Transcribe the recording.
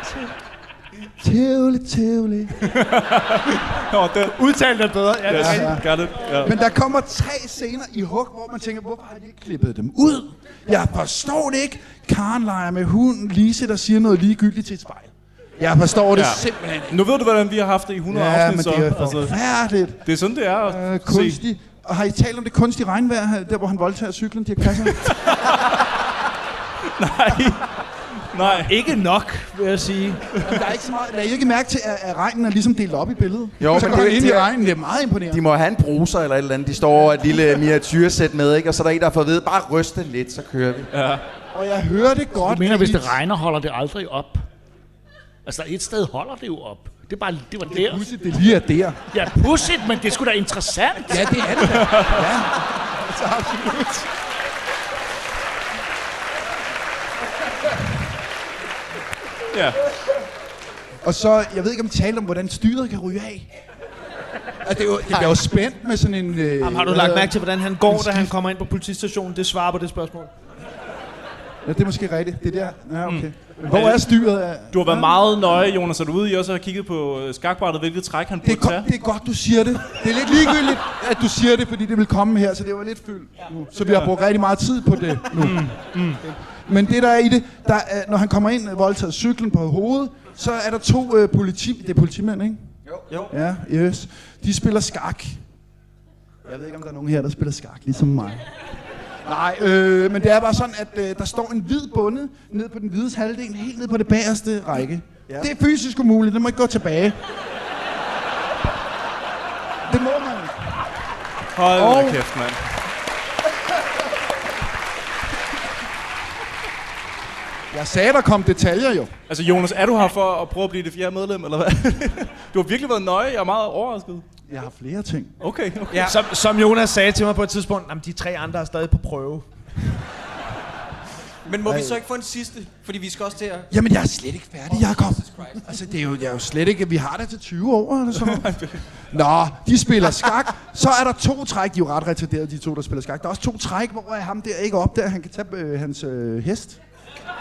Tivoli, Tivoli. Nå, det udtalte det bedre. Ja, det er Got it. Ja. Men der kommer tre scener i hug, hvor man tænker, hvorfor har de ikke klippet dem ud? Jeg forstår det ikke. Karen leger med hunden, Lise, der siger noget ligegyldigt til et spejl. Jeg forstår det simpelthen ikke. Nu ved du, hvordan vi har haft det i 100 Ja, afsnit, men så. altså, det er altså- forfærdeligt. det er sådan, det er at Øh, se. kunstig. Og har I talt om det kunstige regnvejr, her, der hvor han voldtager cyklen, Dirk Passer? Nej. Ikke nok, vil jeg sige. der er ikke så meget. Lad I ikke mærke til, at, at regnen er ligesom delt op i billedet? Jo, så men går det- han ind det i er- regnen. Det er meget imponerende. De må have en bruser eller et eller andet. De står over et lille miniatyrsæt med, ikke? Og så er der en, der har fået at vide, bare ryste lidt, så kører vi. Ja. Og jeg hører det godt. Du mener, hvis fordi- det regner, holder det aldrig op. Altså, et sted holder det jo op. Det, er bare, det var der. Pudsigt, det lige er der. Ja, pudsigt, men det er sgu da interessant. Ja, det er det da. Ja. Altså, absolut. Ja. Og så, jeg ved ikke, om I talte om, hvordan styret kan ryge af. Altså, det, er jo, det bliver jo spændt med sådan en... Øh, Jamen, har du hvad lagt hedder- mærke til, hvordan han går, da han kommer ind på politistationen? Det svarer på det spørgsmål. Ja, det er måske rigtigt. Det er der. Ja, okay. Mm. Hvor er styret? Du har været meget nøje, Jonas, og du er ude i også har kigget på øh, skakbrættet, hvilket træk han burde tage. Det er godt, du siger det. Det er lidt ligegyldigt, at du siger det, fordi det vil komme her, så det var lidt fyldt nu. Så vi har brugt rigtig meget tid på det nu. Men det, der er i det, der er, når han kommer ind og voldtager cyklen på hovedet, så er der to øh, politi... Det er politimænd, ikke? Jo. Ja, yes. De spiller skak. Jeg ved ikke, om der er nogen her, der spiller skak, ligesom mig. Nej, øh, men det er bare sådan, at øh, der står en hvid bunde ned på den hvides halvdel, helt ned på det bagerste række. Ja. Det er fysisk umuligt, det må ikke gå tilbage. Det må man ikke. Hold da Og- kæft, mand. Jeg sagde, der kom detaljer jo. Altså, Jonas, er du her for at prøve at blive det fjerde medlem, eller hvad? du har virkelig været nøje, jeg er meget overrasket. Jeg har flere ting. Okay, okay. Ja. Som, som Jonas sagde til mig på et tidspunkt, at de tre andre er stadig på prøve. Men må vi så ikke få en sidste? Fordi vi skal også til at... Jamen, jeg er slet ikke færdig, Jacob. Altså, det er jo, jeg er jo slet ikke... Vi har det til 20 år, eller sådan noget. Nå, de spiller skak. Så er der to træk. De er jo ret retarderede, de to, der spiller skak. Der er også to træk, hvor ham der ikke opdager, at han kan tage øh, hans øh, hest.